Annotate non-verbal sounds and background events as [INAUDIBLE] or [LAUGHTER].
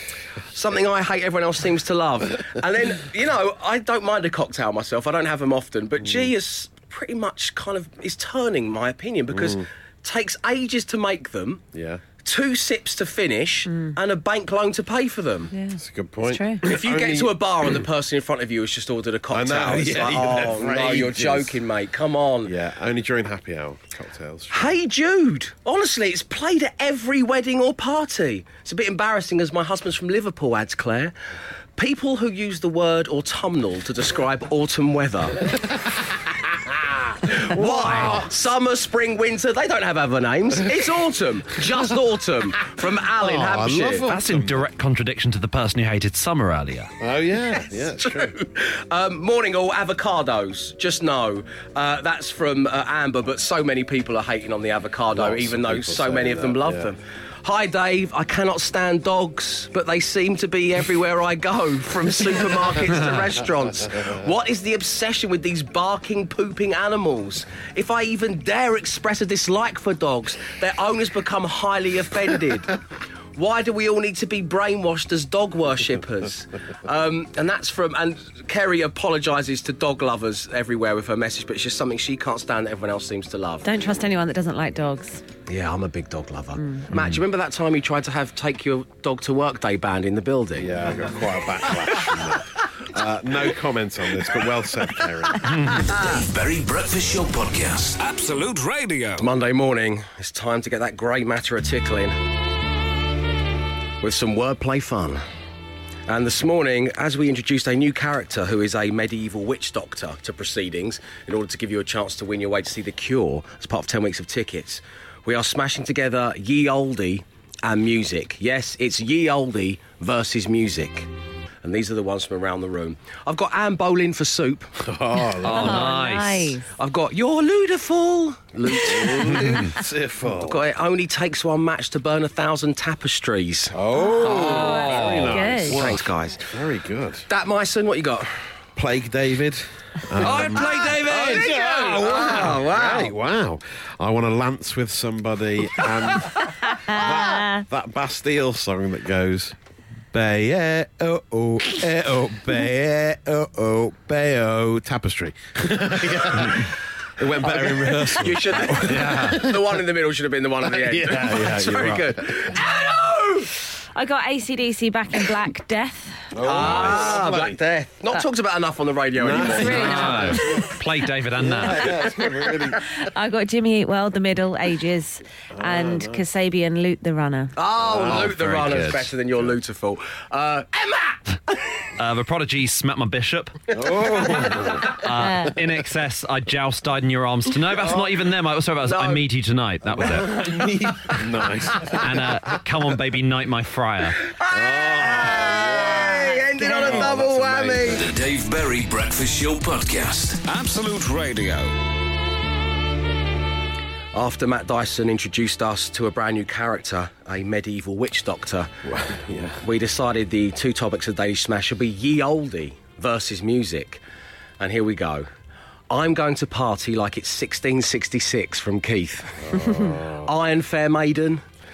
Something I hate, everyone else seems to love. And then, you know, I don't mind a cocktail myself. I don't have them often, but G mm. is pretty much kind of is turning my opinion because mm. Takes ages to make them Yeah, two sips to finish mm. and a bank loan to pay for them. Yeah. that's a good point. true. If you Only- get to a bar and the person in front of you has just ordered a cocktail, know, it's [LAUGHS] yeah, like, oh, you're there oh for no, you're ages." joking, mate. Come on. Yeah, only during happy hour cocktails. Hey Jude, honestly, it's played at every wedding or party. It's a bit embarrassing as my husband's from Liverpool, adds Claire. People who use the word autumnal to describe autumn weather. [LAUGHS] [LAUGHS] Why? Summer, spring, winter, they don't have other names. It's autumn. Just [LAUGHS] autumn. From Al in Oh, I Hampshire. love That's in direct contradiction to the person who hated summer earlier. Oh yeah, yeah, it's true. [LAUGHS] Um, morning all avocados. Just know uh, that's from uh, Amber, but so many people are hating on the avocado, Lots even of though people so say many of them that, love yeah. them. Hi Dave, I cannot stand dogs, but they seem to be everywhere I go, from [LAUGHS] supermarkets to restaurants. [LAUGHS] What is the obsession with these barking, pooping animals? If I even dare express a dislike for dogs, their owners become highly offended. [LAUGHS] Why do we all need to be brainwashed as dog worshippers? [LAUGHS] um, and that's from. And Kerry apologises to dog lovers everywhere with her message, but it's just something she can't stand that everyone else seems to love. Don't trust anyone that doesn't like dogs. Yeah, I'm a big dog lover. Matt, do you remember that time you tried to have take your dog to work day banned in the building? Yeah, I got quite a backlash from that. [LAUGHS] Uh, no comment on this, but well said, Kerry. Dave [LAUGHS] Berry Breakfast Show Podcast. Absolute Radio. Monday morning, it's time to get that grey matter a tickling with some wordplay fun. And this morning, as we introduced a new character who is a medieval witch doctor to proceedings in order to give you a chance to win your way to see The Cure as part of 10 weeks of tickets, we are smashing together Ye Oldie and music. Yes, it's Ye Oldie versus music. And these are the ones from around the room. I've got Anne Boleyn for soup. [LAUGHS] Oh, oh, Oh, nice. I've got You're Lutiful. beautiful. I've got It Only Takes One Match to Burn a Thousand Tapestries. Oh, oh very Good. nice. Thanks, guys. Very good. Dat Myson, what you got? Plague David. [LAUGHS] Oh, um, I play David! Oh, ah, wow. wow. Right, wow. I want to lance with somebody and [LAUGHS] that, that Bastille song that goes. Bay eh, oh oh eh oh bay eh, oh oh bay oh tapestry. [LAUGHS] it went better in rehearsal. You should. [LAUGHS] The one in the middle should have been the one at the end. Yeah, yeah, [LAUGHS] That's you're very right. good. Hello! I got AC/DC back in Black Death. Ah, lovely. Black Death. Not talked about enough on the radio No. anymore. It's really nice. No. Play David and that. Yeah, it's really [LAUGHS] I got Jimmy Eat World, The Middle Ages, and Kasabian Loot the Runner. Oh, Luke the very Runner's good. better than your Lutiful. Uh, Emma! [LAUGHS] Uh, the Prodigy smacked my bishop. [LAUGHS] Uh, INXS, I joust died in your arms. To no, that's not even them. I sorry, that was I meet you tonight. That was it. nice. And uh, come on, baby, night my friar. Hey, ended on a double that's whammy. amazing. The Dave Berry Breakfast Show Podcast. Absolute Radio. After Matt Dyson introduced us to a brand new character, a medieval witch doctor, yeah. we decided the two topics of Daily Smash should be ye oldie versus music. And here we go. I'm going to party like it's 1666 from Keith. Oh. Iron Fair Maiden.